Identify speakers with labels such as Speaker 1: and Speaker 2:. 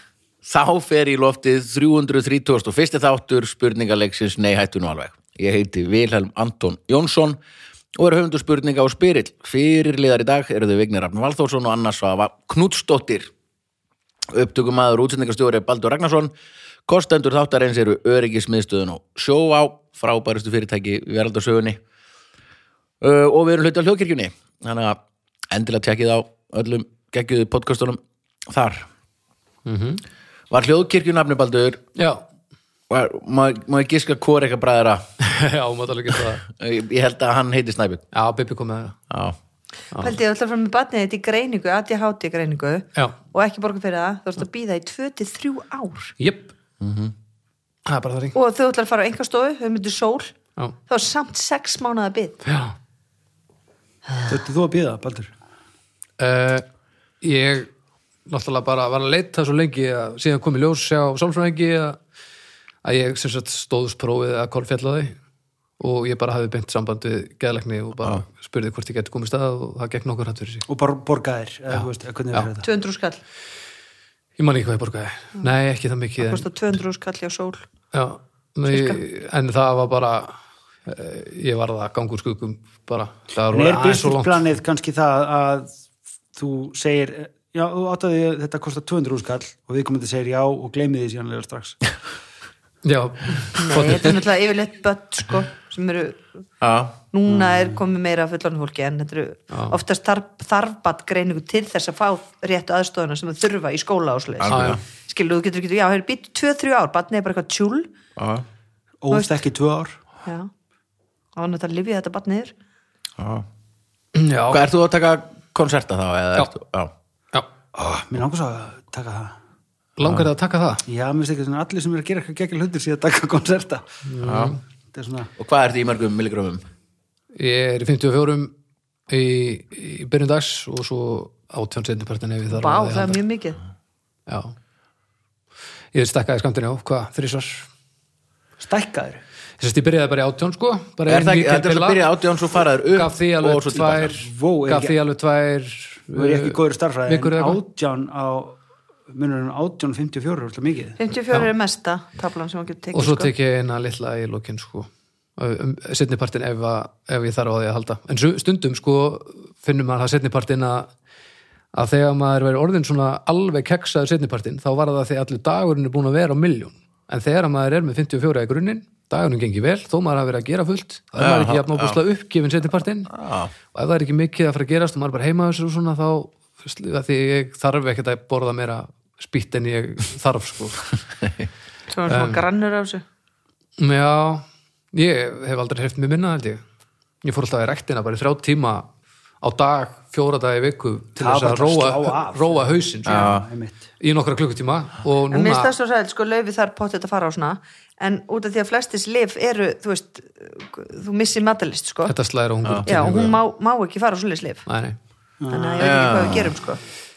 Speaker 1: Þá fer í loftið 331. þáttur spurningaleiksins Nei hættu nú alveg. Ég heiti Vilhelm Anton Jónsson og er höfundur spurninga á spyrill. Fyrirliðar í dag eru þau Vignir Rafn Valþórsson og Anna Svafa Knútsdóttir. Upptökumæður útsendingastjóri er Baldur Ragnarsson. Kostendur þáttarins eru öryggismiðstöðun og sjóvá, frábærustu fyrirtæki í veraldarsögunni. Uh, og við erum hluti á hljóðkirkjunni. Þannig að endilega tekið á öllum gegguðu podcastunum þar. Var hljóðkirkjun nafnibaldur
Speaker 2: Já,
Speaker 1: var, má, má ég giska hvort eitthvað bræðara
Speaker 2: já, maður alveg geta það
Speaker 1: ég ég held að hann heiti Snæbjörn
Speaker 2: Já, Bibi kom með það
Speaker 1: Já,
Speaker 3: Paldi, þú ætlar að fara með batnið þetta í greiningu, ADHD greiningu
Speaker 2: Já,
Speaker 3: og ekki borga fyrir það, þú ætlar að býða í 23 ár
Speaker 2: jöp Mhm. Það er bara það ring
Speaker 3: og þú ætlar að fara á einhver stofu, þau myndir sól
Speaker 2: Já,
Speaker 3: þá er samt 6 mánuða bið
Speaker 2: já
Speaker 4: Þetta þú að býða, Baldur
Speaker 2: uh, Ég náttúrulega bara var að leita svo lengi að síðan kom í ljós hjá sálfræðingi að, að ég sem sagt stóðust prófið að kolfjallaði og ég bara hafi beint samband við geðleikni og bara spurði hvort ég geti komið stað og það gekk nokkur hætt fyrir sig
Speaker 4: og bara borgaðir, eða þú veist, eða hvernig er þetta
Speaker 3: 200 skall,
Speaker 2: Ég man ekki hvað ég borgaði. Nei, ekki það mikið. En,
Speaker 3: kosta 200 skall hjá sól
Speaker 2: já, nei, en það var bara, eh, ég varð að ganga úr skuggum bara. Það
Speaker 4: En
Speaker 2: var
Speaker 4: er
Speaker 2: aðeins svo langt.
Speaker 4: businessplanið kannski það að þú segir já, þú áttaði að þetta kostar 200 skall og við komum segir já og gleymið því síðanlega strax
Speaker 2: Já,
Speaker 3: Nei, þetta er náttúrulega yfirleitt börn sko, sem eru,
Speaker 1: já,
Speaker 3: núna
Speaker 1: Mm.
Speaker 3: er komið meira fullan fólki en þetta eru oftast þarf, þarfbatt greiningu til þess að fá réttu aðstofuna sem þau þurfa í skóla ásleis
Speaker 1: algjörlega.
Speaker 3: skilur, þú getur ekki, já, hefur býtt 2-3 ár batnið er bara eitthvað tjúl
Speaker 1: já,
Speaker 4: og ekki tvö ár
Speaker 3: já, þá er náttúrulega að lifja þetta batniður
Speaker 1: já.
Speaker 2: já,
Speaker 1: Hvað, ert þú að taka konserta þá? eða
Speaker 2: Já.
Speaker 1: ert þú- já.
Speaker 2: já.
Speaker 4: oh, Mér langar svo að taka það
Speaker 2: Langar það að taka það?
Speaker 4: Já, mér finnst ekki svona allir sem eru að gera eitthvað geggjul hundir síðan að taka konserta
Speaker 2: Mm.
Speaker 4: Þetta er svona
Speaker 1: Og hvað ertu í mörgum milligramum?
Speaker 2: Ég er í 54 í, í byrjun dags og svo átján setnipartin ef ég þarf
Speaker 3: Bá,
Speaker 2: að
Speaker 3: það er
Speaker 2: halda.
Speaker 3: mjög mikið
Speaker 2: Já. Ég stakkaði skamtinn á, hvað, þrísvar?
Speaker 4: stækkaður
Speaker 2: Þess að ég byrjaði bara í átján, sko. Bara
Speaker 1: Er
Speaker 2: ein
Speaker 1: það ekki,
Speaker 2: weekend
Speaker 1: þetta er að
Speaker 2: bila.
Speaker 1: byrja átján svo faraður upp
Speaker 2: Gaf því
Speaker 1: og
Speaker 2: alveg
Speaker 1: svo
Speaker 2: tvær,
Speaker 1: tilbaka
Speaker 4: Vó, er
Speaker 2: gaf
Speaker 4: ekki-
Speaker 2: því alveg tvær... eh,
Speaker 4: Þú er ekki góður starfræði
Speaker 2: vikur eða
Speaker 4: en
Speaker 2: eitthvað.
Speaker 4: átján á munurinn 1854 er alltaf mikið
Speaker 2: Eh.
Speaker 3: 54 er mesta tablan sem hann getur tekið
Speaker 2: og svo
Speaker 3: sko.
Speaker 2: tek ég eina litla í lokin sko um, setnipartin ef, að- ef ég þarf á því að halda en su- stundum sko finnum maður það setnipartin að að þegar maður verið orðin svona alveg keksaður setnipartin þá var það því að allir dagurinn er búin að vera á miljón en þegar maður er með 54 í grunninn dagurinn gengi vel, þó maður hafi verið að gera fullt þá er maður ekki jafn ábúslega uppgefin setnipartin
Speaker 1: Já.
Speaker 2: og ef það er ekki mikið að fara að gerast og maður er bara heima á þessu og svona þá að því ég þarf ekkert að borða meira spýtt en ég þarf sko
Speaker 3: Svo er svona grannur af þessu
Speaker 2: Já, ég hef aldrei heft mér minna held ég. Ég fór alltaf í rektina bara í þrjá tíma á dag, fjóra daga í viku til
Speaker 4: Það
Speaker 2: þess
Speaker 4: var
Speaker 2: að
Speaker 4: bara að
Speaker 2: róa,
Speaker 4: slá af.
Speaker 2: róa hausinn sko,
Speaker 4: einmitt.
Speaker 2: í nokkra klukkutíma og
Speaker 3: En
Speaker 2: núna
Speaker 3: minnst það svo sæl, sko, laufi þar potið að fara á svona En út af því að flestis lif eru, þú veist Þú missir matalist, sko
Speaker 2: þetta slæðir á hungur.
Speaker 3: Já, og hún má, má ekki fara á svona lif
Speaker 2: Nei, nei.
Speaker 3: Þannig að ég veit ekki hvað við gerum, sko